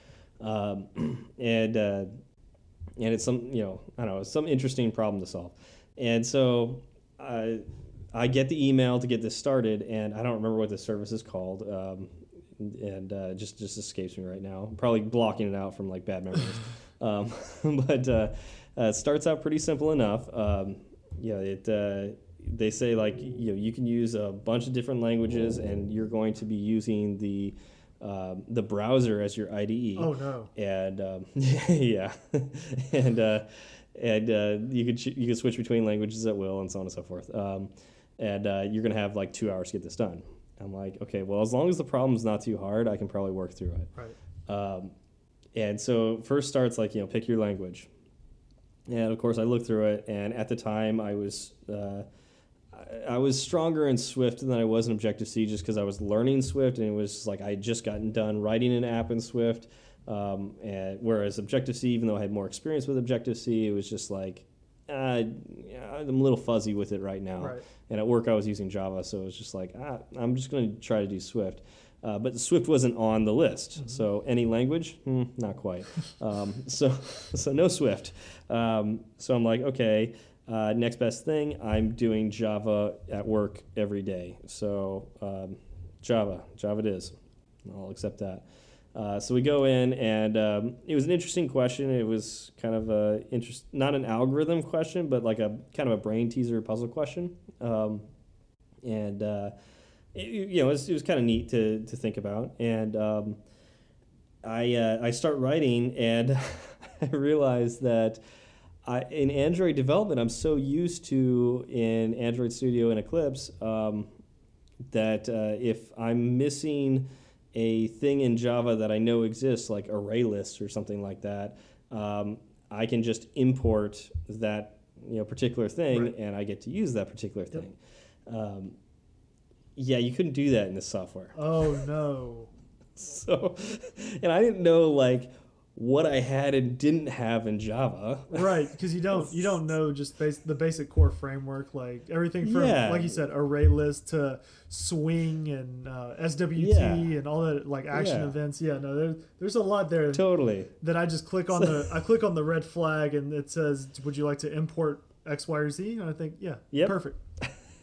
um, and uh, and it's some you know I don't know some interesting problem to solve, and so I I get the email to get this started, and I don't remember what the service is called. Um, and uh, just just escapes me right now. I'm probably blocking it out from like bad memories. Um, but uh, uh, it starts out pretty simple enough. Um, yeah, it. Uh, they say like you know you can use a bunch of different languages, and you're going to be using the um, the browser as your IDE. Oh no! And um, yeah, and uh, and uh, you could you could switch between languages at will, and so on and so forth. Um, and uh, you're gonna have like two hours to get this done. I'm like, okay, well, as long as the problem's not too hard, I can probably work through it. Right. Um, and so first starts like you know pick your language, and of course I looked through it, and at the time I was uh, I was stronger in Swift than I was in Objective C just because I was learning Swift, and it was like I had just gotten done writing an app in Swift. Um, and whereas Objective C, even though I had more experience with Objective C, it was just like uh, I'm a little fuzzy with it right now. Right. And at work I was using Java, so it was just like ah, I'm just going to try to do Swift. Uh, but Swift wasn't on the list. Mm-hmm. So any language, hmm, not quite. um, so so no Swift. Um, so I'm like, okay, uh, next best thing. I'm doing Java at work every day. So um, Java, Java it is. I'll accept that. Uh, so we go in, and um, it was an interesting question. It was kind of a interest, not an algorithm question, but like a kind of a brain teaser puzzle question. Um, and uh, it, you know, it was, it was kind of neat to, to think about. And um, I, uh, I start writing, and I realize that I, in Android development, I'm so used to in Android Studio and Eclipse um, that uh, if I'm missing a thing in Java that I know exists, like array lists or something like that, um, I can just import that you know particular thing, right. and I get to use that particular thing. Yep. Um, yeah, you couldn't do that in this software. Oh no. so, and I didn't know like what I had and didn't have in Java. Right, because you don't you don't know just base, the basic core framework, like everything from yeah. like you said, array list to swing and uh, SWT yeah. and all that like action yeah. events. Yeah, no, there, there's a lot there. Totally. That I just click on the I click on the red flag and it says, "Would you like to import X, Y, or Z?" And I think, yeah, yep. perfect.